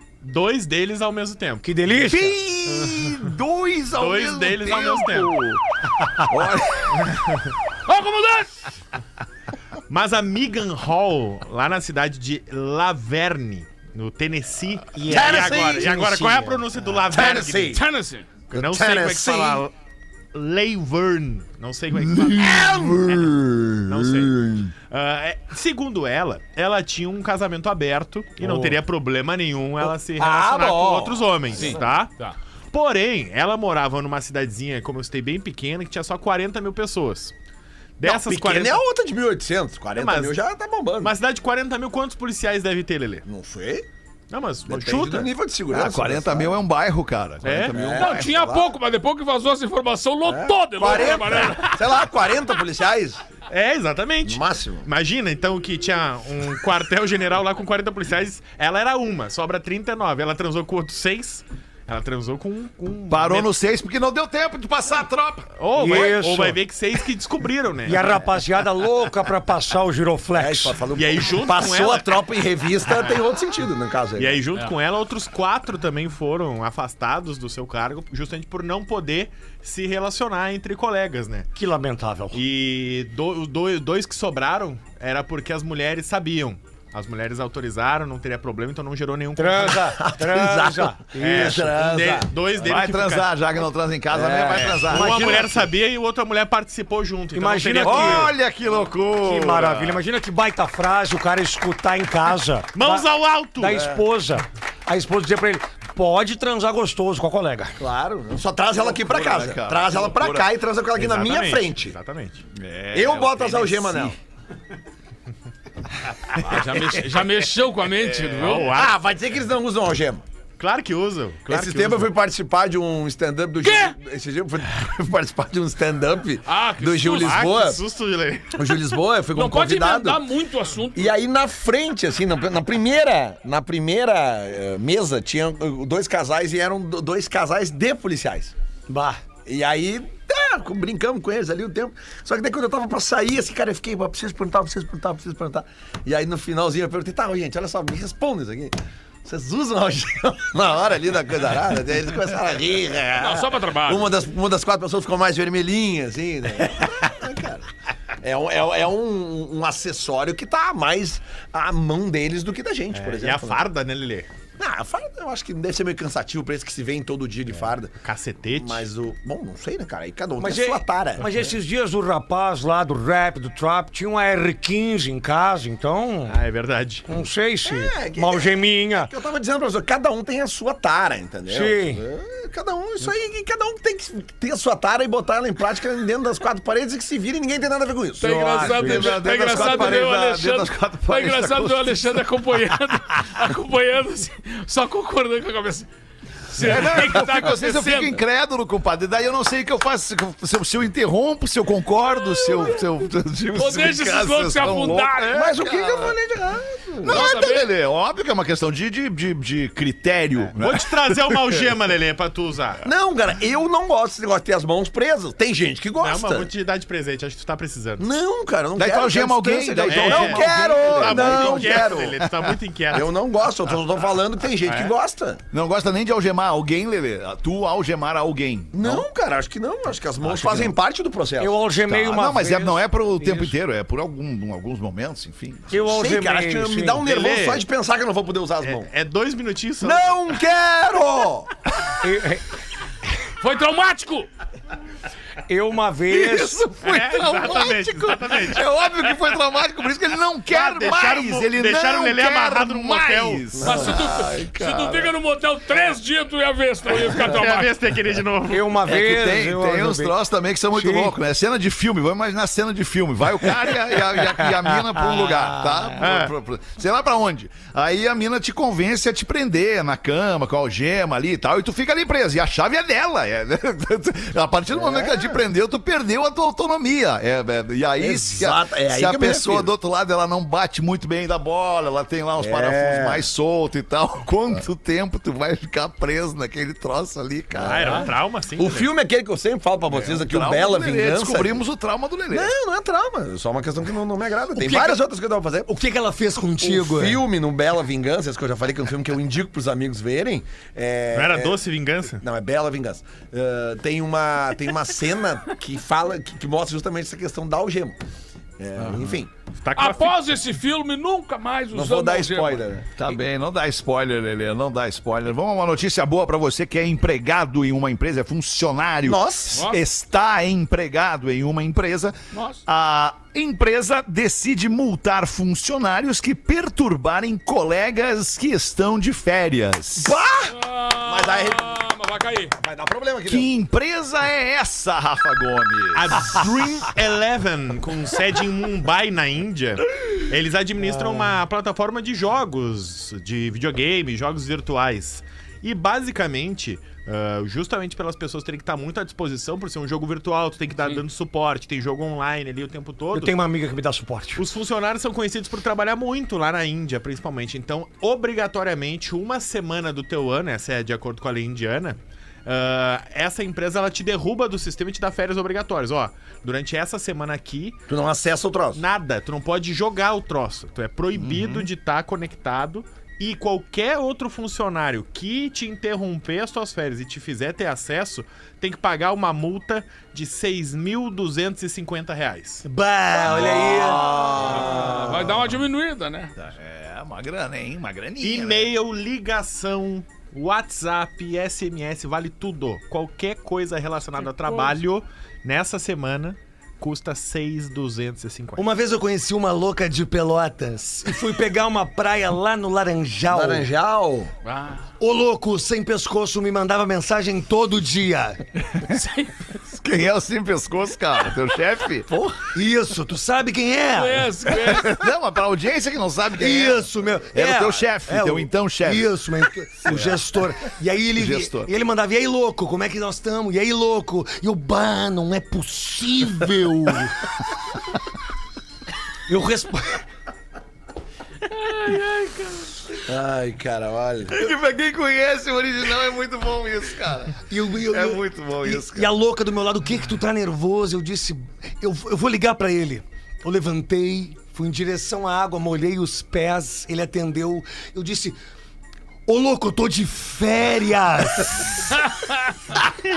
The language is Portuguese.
Dois deles ao mesmo tempo. Que delícia. Ih, dois ao Dois mesmo deles ao tempo. mesmo tempo. Olha, Ó, comandante! Mas a Megan Hall, lá na cidade de Laverne, no Tennessee. E, Tennessee! agora? E agora, qual é a pronúncia do Laverne? Tennessee. Tennessee! Eu Não sei como é que Tennessee. fala. Laverne. Não sei como é que fala. Não sei. Ah, é- segundo ela, ela tinha um casamento aberto e não teria problema nenhum ela se relacionar com bom. outros homens, tá? Tá. Porém, ela morava numa cidadezinha, como eu citei, bem pequena, que tinha só 40 mil pessoas. Dessas Pequena 40. é a outra de 1800. 40 Mas- mil já tá bombando. Uma cidade de 40 mil, quantos policiais deve ter, Lelê? Não sei. Não, mas Depende chuta. do nível de segurança. né? Ah, 40 mil é um bairro, cara. 40 mil. não, tinha pouco, mas depois que vazou essa informação, lotou de novo. 40, né, sei lá, 40 policiais É, exatamente. no máximo. Imagina, então, que tinha um quartel-general lá com 40 policiais. Ela era uma, sobra 39. Ela transou com outros seis. Ela transou com... com Parou no 6 porque não deu tempo de passar a tropa. Ou vai, Isso. ou vai ver que seis que descobriram, né? E a rapaziada louca pra passar o É, giroflex. isso, falou- E aí, junto com Passou ela- a tropa em revista, tem outro sentido, no caso aí. E aí, junto com ela, outros quatro também foram afastados do seu cargo, justamente por não poder se relacionar entre colegas, né? Que lamentável. E do- os dois, dois que sobraram era porque as mulheres sabiam. As mulheres autorizaram, não teria problema, então não gerou nenhum Transa, transa. Isso. Isso. É, um De, dois deles Vai que É. transar, já que não transa em casa, né? vai transar. Ficaram, uma mulher sabia e outra mulher participou junto. Então Imagina não teria... que- Olha que loucura! Que maravilha. Imagina que baita frase o cara escutar em casa. Mãos da, ao alto! da esposa. A esposa dizer pra ele: pode transar gostoso com a colega. Claro, não só traz ela aqui pra Loucura, É, casa. né, cara? Traz ela pra cá e transa com ela aqui na minha Exatamente, frente. Exatamente. Eu boto as algemas nela. Ah, já, mexe- já mexeu com a mente, viu? Ah, vai dizer que eles não usam algema. Claro que usam. Claro Esse que tempo eu usam. fui participar de um stand-up do Gil. Esse dia eu fui participar de um stand-up Ah, que do Gil susto. Lisboa. Ah, que susto, Lelê. O Gil Lisboa, eu fui como Não pode convidado. emendar muito o assunto. E aí na frente, assim, na, na primeira, na primeira eh, mesa, tinha eh, dois casais e eram do- dois casais de policiais. Bah. E aí, tá, brincamos com eles ali o tempo. Só que daí quando eu tava pra sair, assim, cara, eu fiquei, "Mas preciso perguntar, preciso perguntar, preciso perguntar. E aí no finalzinho eu perguntei, tá, gente, olha só, me responda isso aqui. Vocês usam algema na hora ali da coisa arada? Daí Eles começaram a rir. né? Não, só pra trabalho. Uma das, uma das quatro pessoas ficou mais vermelhinha, assim. né? Ah, cara. É, um, é, é um, um acessório que tá mais à mão deles do que da gente, por É, exemplo. E a farda, né, Lelê? Ah, a farda eu acho que deve ser meio cansativo pra eles que se veem todo dia É. de farda. Cacetete. Mas o. Bom, não sei, né, cara? Aí cada um Mas, tem e- a sua tara. mas esses dias o rapaz lá do rap, do trap, tinha uma R15 em casa, então. Ah, é verdade. Não sei se. É, que- uma algeminha. Que Eu tava dizendo pra você, cada um tem a sua tara, entendeu? Sim. É, Cada um, isso aí, que cada um tem que ter a sua tara e botar ela em prática dentro das quatro paredes e que se vire e ninguém tem nada a ver com isso. Tá engraçado, acho, tá dentro das engraçado quatro ver paredes o da- dentro das Alexandre. quatro Tá paredes da engraçado ver o Alexandre acompanhando, acompanhando, assim, só concordando com a cabeça. Você É, não, tem que eu, tá fico, às vezes eu fico acontecendo. incrédulo, compadre. Daí eu não sei o que eu faço. Se eu, se eu interrompo, se eu concordo, se eu. Se eu, se eu Ou deixa esses loucos se afundar, É, né? Mas o que, que eu falei de errado? Não, Nossa, é, Lelê, óbvio que é uma questão de, de, de, de critério. Vou Né? te trazer uma algema, Lelê, pra tu usar. Não, cara, eu não gosto desse negócio de ter as mãos presas. Tem gente que Não, mas gosta. vou te dar de presente, acho que tu tá precisando. Não, cara, eu não Daí tu quero. algema quero alguém, distância, daí eu tu não algema quero, Tá muito não inquieto, quero. Lelê, tu tá muito inquieto. Eu não gosto, eu tô, tô falando que tem gente que gosta. Não gosta nem de algemar alguém, Lelê. Tu algemar alguém. Tá. Não, cara, acho que não. Acho que as mãos fazem parte do processo. Eu algemei Ah, uma. não, mas é, vez. não é pro tempo inteiro, é por algum, alguns momentos, enfim. Eu algemei. Sei, cara, acho que me sim. dá um nervoso Lelê. só de pensar que eu não vou poder usar as mãos. É, é dois minutinhos só. Não quero! Foi traumático! Eu uma vez. foi É, exatamente, exatamente. É óbvio que foi traumático, por isso que ele não quer Ah, deixaram mais. o- Ele deixaram não o Lelê quer amarrado num motel. mais. Mas se tu, se tu fica no motel três dias, tu ia ver se tu ia ficar Quer traumático. ver se tem aquele de novo. Eu uma É vez. que tem, eu tem uns algemei. troços também que são muito Sim. loucos, né? Cena de filme, vamos imaginar cena de filme. Vai o cara e a, e a- e a- e a mina pra um Ah. lugar, tá? É. Pra- pra- pra- sei lá pra onde. Aí a mina te convence a te prender na cama, com a algema ali e tal, e tu fica ali preso. E a chave é dela. é. a partir do momento que É. ela te prendeu, tu perdeu a tua autonomia. É, é, e aí, se a, Exato, é aí se a que eu me pessoa refiro. É. do outro lado ela não bate muito bem da bola, ela tem lá uns parafusos mais soltos e tal, quanto tempo tu vai ficar preso naquele troço ali, cara? é Ah, era um trauma, sim. O Lelê. filme é aquele que eu sempre falo pra vocês aqui, o Trauma é Bela do Lelê. Vingança. Descobrimos o trauma do Lelê. Não, não é trauma. É só uma questão que não, não me agrada. Tem várias outras coisas que eu vou fazer. O, O que, que ela fez contigo? o filme no Bela Vingança, esse que eu já falei que é um filme que eu indico pros amigos verem. É, Não era é- doce vingança? Não, é Bela Vingança. Ah, tem, uma, tem uma cena que fala, que, que mostra justamente essa questão da algema. É, Enfim, Tá com uma Após esse filme, nunca mais usamos não vou dar algema. spoiler. né? Tá bem, não dá spoiler, Lelê, não dá spoiler. Vamos a uma notícia boa pra você que é empregado em uma empresa, é funcionário. Nossa. Nossa. Está empregado em uma empresa. Nossa. A empresa decide multar funcionários que perturbarem colegas que estão de férias. Bah! Mas aí- Ah, mas vai cair. Vai dar problema aqui. Que empresa é essa, Rafa Gomes? A Dream Eleven, com sede em Mumbai, na Índia, eles administram uma Ah. plataforma de jogos, de videogame, jogos virtuais. E basicamente, ah, justamente pelas pessoas terem que estar muito à disposição, por ser um jogo virtual, tu tem que estar dando suporte, tem jogo online ali o tempo todo. Eu tenho uma amiga que me dá suporte. Os funcionários são conhecidos por trabalhar muito lá na Índia, principalmente. Então, obrigatoriamente, uma semana do teu ano, essa é de acordo com a lei indiana, ah, essa empresa ela te derruba do sistema e te dá férias obrigatórias. Ó, durante essa semana aqui, Tu não acessa o troço. Uhum. nada, tu não pode jogar o troço. Tu é proibido de estar conectado. E qualquer outro funcionário que te interromper as tuas férias e te fizer ter acesso, tem que pagar uma multa de 6.250 reais. Bah, olha aí. Ah. Vai dar uma diminuída, né? É, uma grana, hein? Uma graninha. né? E-mail, ligação, WhatsApp, SMS, vale tudo. Qualquer coisa relacionada a trabalho nessa semana custa 6,250. Uma vez eu conheci uma louca de Pelotas e fui pegar uma praia lá no Laranjal. Laranjal. Ah, O louco sem pescoço me mandava mensagem todo dia. Quem é o sem pescoço, cara? Teu chefe? Isso, tu sabe quem é? conheço, conheço. Não, mas pra audiência que não sabe quem é. Isso, meu. Era o teu chefe, é teu então chefe. Isso, meu, ent- o gestor. E aí ele, O gestor. E ele mandava, e aí, louco, como é que nós estamos? E aí, louco? E eu, bah, não é possível. eu respondo. Ai, cara, olha. Pra quem conhece o original é muito bom isso, cara. É muito bom E- isso, E, cara. a louca do meu lado, o que que tu tá nervoso? Eu disse, eu, eu vou ligar pra ele. Eu levantei, fui em direção à água, molhei os pés, ele atendeu. Eu disse, ô louco, eu tô de férias.